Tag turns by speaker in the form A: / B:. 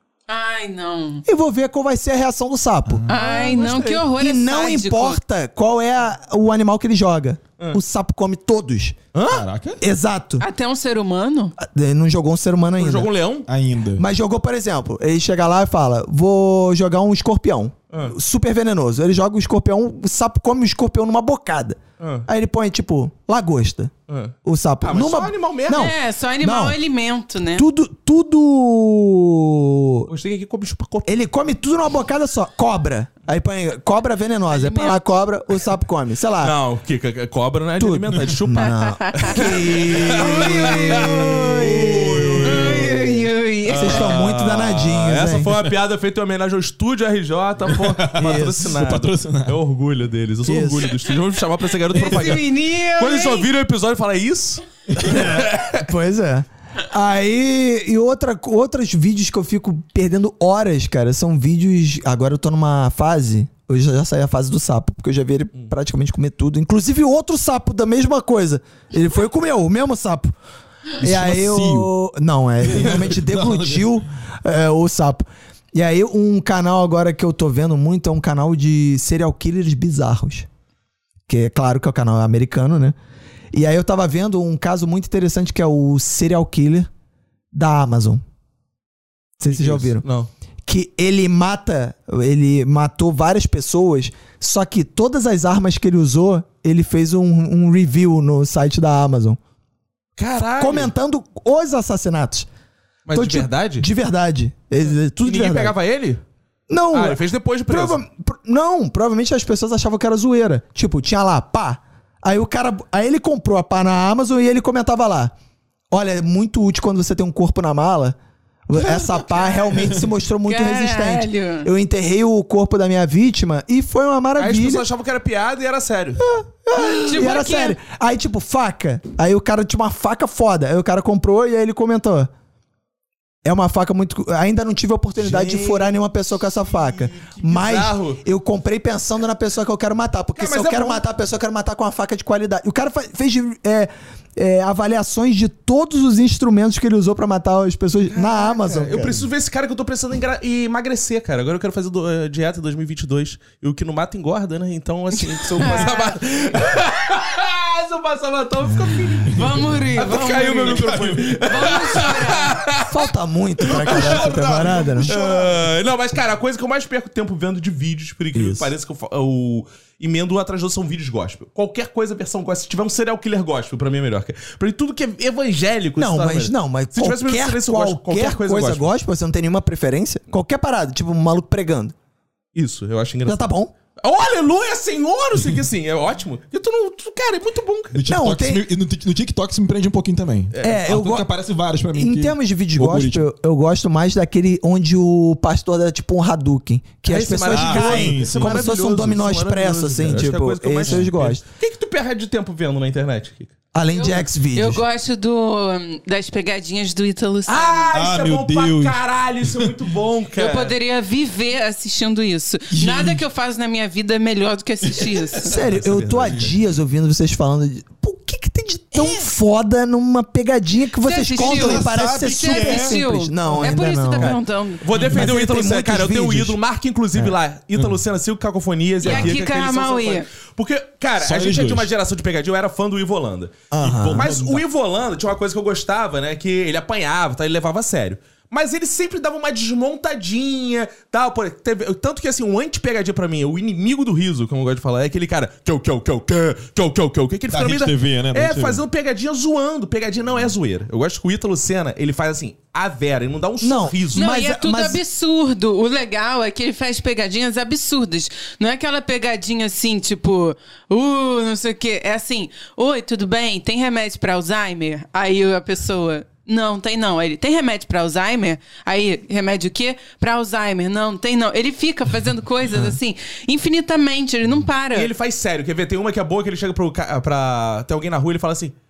A: Ai, não.
B: e vou ver qual vai ser a reação do sapo.
A: Ai, não, que horror.
B: E
A: é
B: não
A: sádico.
B: importa qual é a- o animal que ele joga.
A: Ah.
B: O sapo come todos.
C: Caraca.
B: Exato.
A: Até um ser humano?
B: Ele não jogou um ser humano ainda.
D: Jogou um leão?
C: Ainda.
B: Mas jogou, por exemplo, ele chega lá e fala: Vou jogar um escorpião.
D: Ah.
B: Super venenoso. Ele joga o escorpião, o sapo come o escorpião numa bocada.
D: Ah.
B: Aí ele põe, tipo, lagosta.
D: Ah.
B: O sapo.
D: Ah, mas
B: numa...
D: só animal mesmo?
B: Não.
A: É, só animal
B: Não.
A: é alimento, né?
B: Tudo. Tudo.
D: Gostei aqui como chupa copo.
B: Ele come tudo numa bocada só. Cobra. Aí põe cobra venenosa. Aí põe lá cobra, o sapo come. Sei lá.
D: Não, Kika, cobra não é de
B: Tudo.
D: alimentar, é de chupar.
A: Ui, ui.
B: Vocês estão muito danadinhos,
D: Ah, Essa
B: hein?
D: foi uma piada feita em homenagem ao Estúdio RJ, pô, patrocinado.
C: Patrocinado.
D: É orgulho deles, eu sou
B: Isso.
D: orgulho do estúdio. Vamos chamar pra ser garoto
B: é
A: Esse
D: propaganda.
A: menino,
D: Quando eles
A: hein?
D: ouviram o episódio, falar isso?
B: Pois é. Aí, e outra, outros vídeos que eu fico perdendo horas, cara, são vídeos. Agora eu tô numa fase. Hoje já saí a fase do sapo, porque eu já vi ele
D: Hum.
B: praticamente comer tudo. Inclusive outro sapo da mesma coisa. Ele foi e comeu, o mesmo sapo. e aí eu.
C: macio.
B: Não, é, ele realmente deglutiu é, o sapo. E aí, um canal agora que eu tô vendo muito é um canal de serial killers bizarros. Que é claro que é o canal americano, né? E aí eu tava vendo um caso muito interessante que é o serial killer da Amazon. Não sei se vocês já ouviram.
D: Não.
B: Que ele mata, ele matou várias pessoas, só que todas as armas que ele usou, ele fez um, um review no site da Amazon.
D: Caralho.
B: Comentando os assassinatos.
D: Mas
B: Então,
D: de
B: tipo,
D: verdade?
B: De verdade. Ele- ele- tudo
D: E
B: de
D: ninguém
B: verdade.
D: pegava ele?
B: Não,
D: Ah, ele fez depois de preso.
B: Prova- pro- não, provavelmente as pessoas achavam que era zoeira. Tipo, tinha lá, pá. Aí o cara. Aí ele comprou a pá na Amazon e ele comentava lá. Olha, é muito útil quando você tem um corpo na mala. Essa pá realmente se mostrou muito
A: Caralho.
B: resistente. Eu enterrei o corpo da minha vítima e foi uma
D: Aí as
B: maravilha.
D: pessoas achavam que era piada e era sério.
B: E era
A: aqui.
B: sério.
D: é.
B: Aí, tipo, faca. Aí o cara tinha uma faca foda. Aí o cara comprou e aí ele comentou. É uma faca muito. Ainda não tive a oportunidade de furar nenhuma pessoa com essa faca. Mas
D: bizarro.
B: eu comprei pensando na pessoa que eu quero matar. Porque
D: Cara,
B: se
D: mas
B: eu
D: é
B: quero
D: bom.
B: matar a pessoa, eu quero matar com uma faca de qualidade. E o cara fa- fez é, é, avaliações de todos os instrumentos que ele usou pra matar as pessoas na Amazon.
D: Eu preciso ver esse É, cara que eu tô pensando em gra- em emagrecer, cara. Agora eu quero fazer do- eh, dieta em 2022. E o que não mata engorda, né? Então, assim, se eu passar batom... se
A: um
D: eu passar batom, fica fininho.
A: Vamos rir,
D: Até
A: vamos
D: caiu meu
A: rir.
D: microfone.
A: Vamos chorar.
B: Falta muito pra acabar essa temporada, né?
D: Ah, não, mas, cara, a coisa que eu mais perco tempo vendo de vídeos, por incrível que
B: Isso.
D: pareça, que eu, fa- eu emendo um atrás do outro, são vídeos gospel. Qualquer coisa, versão gospel. Se tiver um serial killer gospel, pra mim é melhor. Cara. Pra mim, tudo que é evangélico...
B: Não,
D: isso tá
B: mas
D: maneiro.
B: não, mas
D: Se tivesse
B: qualquer,
D: mesmo silêncio
B: qualquer,
D: gospel, qualquer
B: coisa,
D: coisa gospel.
B: gospel, você não tem nenhuma preferência? Qualquer parada, tipo um maluco pregando.
D: Isso, eu acho engraçado.
B: Já tá bom.
D: Oh, aleluia, Senhor! Não sei o que assim, é ótimo. E tu não. tu- cara, é muito bom, cara.
C: No TikTok,
B: Não, tem-
C: isso me- no, Tik- no TikTok isso me prende um pouquinho também.
B: É,
C: Ah,
B: eu
C: tanto
B: go-
C: que aparece vários pra mim.
B: Em
C: que-
B: termos de vídeo
C: algoritmo.
B: gospel, eu, eu gosto mais daquele onde o pastor dá tipo um Hadouken. Que
D: Ah,
B: as
D: esse é
B: pessoas
D: maravilhoso.
B: caem.
C: Isso é
B: como se fosse um
D: Maravilhoso,
B: dominó
D: isso é
B: expresso,
D: maravilhoso,
B: assim,
D: cara. Acho que é a
B: tipo.
D: coisa que eu mais
B: Esse eu
D: perco.
B: gosto.
D: O que, que tu perde de tempo vendo na internet, Kika?
B: Além de
A: Eu
B: X-Videos.
A: gosto do, das pegadinhas do Ítalo Sá.
D: Ah,
C: Ah,
D: isso é
C: meu
D: bom
C: Deus.
D: pra caralho, isso é muito bom, cara.
A: Eu poderia viver assistindo isso. Nada que eu faço na minha vida é melhor do que assistir isso.
B: Sério, eu tô há dias ouvindo vocês falando de. Pô, o que, que tem de tão foda numa pegadinha que vocês
A: assistiu?
B: contam e
A: É. Você
B: parece ser
C: sabe
A: Você
B: super
A: assistiu?
B: simples? Não,
A: é
B: ainda
A: por isso
B: não.
A: que tá
B: cara.
A: perguntando.
D: Vou defender
B: Mas
D: o
B: ele
D: Ítalo
B: tem
D: Senna, cara. Eu
B: muitos
D: tenho um
B: vídeos. É. Hum.
D: ídolo. Marca, inclusive, lá. Ítalo Senna, Silvio Cacofonias
A: E a
D: Kika,
A: Kika
D: que eles são
A: Amaui.
D: sensacionais. Porque, cara,
C: Só
D: a gente
C: eles
D: é de
C: dois.
D: uma geração de pegadinha. Eu era fã do Ivo Holanda.
B: Aham.
D: Mas o Ivo Holanda tinha uma coisa que eu gostava, né? Que ele apanhava, tá? ele levava a sério. Mas ele sempre dava uma desmontadinha, tal. Por, teve- tanto que, assim, um anti-pegadinha pra mim, o inimigo do riso, como eu gosto de falar, é aquele cara... Que, que, que, que, que, que, que, é que, que ele
C: Da
D: fica no meio
C: Rede TV, né? Da
D: É,
C: Rede TV.
D: fazendo pegadinha zoando. Pegadinha não é zoeira. Eu gosto que o Ítalo Senna, ele faz assim, a Vera, ele não dá um
B: Não,
D: sorriso.
A: Não,
B: Mas
A: e é
B: a-
A: tudo
B: mas-
A: absurdo. O legal é que ele faz pegadinhas absurdas. Não é aquela pegadinha assim, tipo, uh, não sei o quê. É assim, oi, tudo bem? Tem remédio pra Alzheimer? Aí a pessoa. Não, tem não. Aí Ele tem remédio pra Alzheimer? Aí, remédio o quê? Pra Alzheimer. Não, tem não. Ele fica fazendo coisas assim infinitamente, ele não para.
D: E ele faz sério. Quer ver? Tem uma que é boa que ele chega pro, ca- pra. Tem alguém na rua e ele fala assim: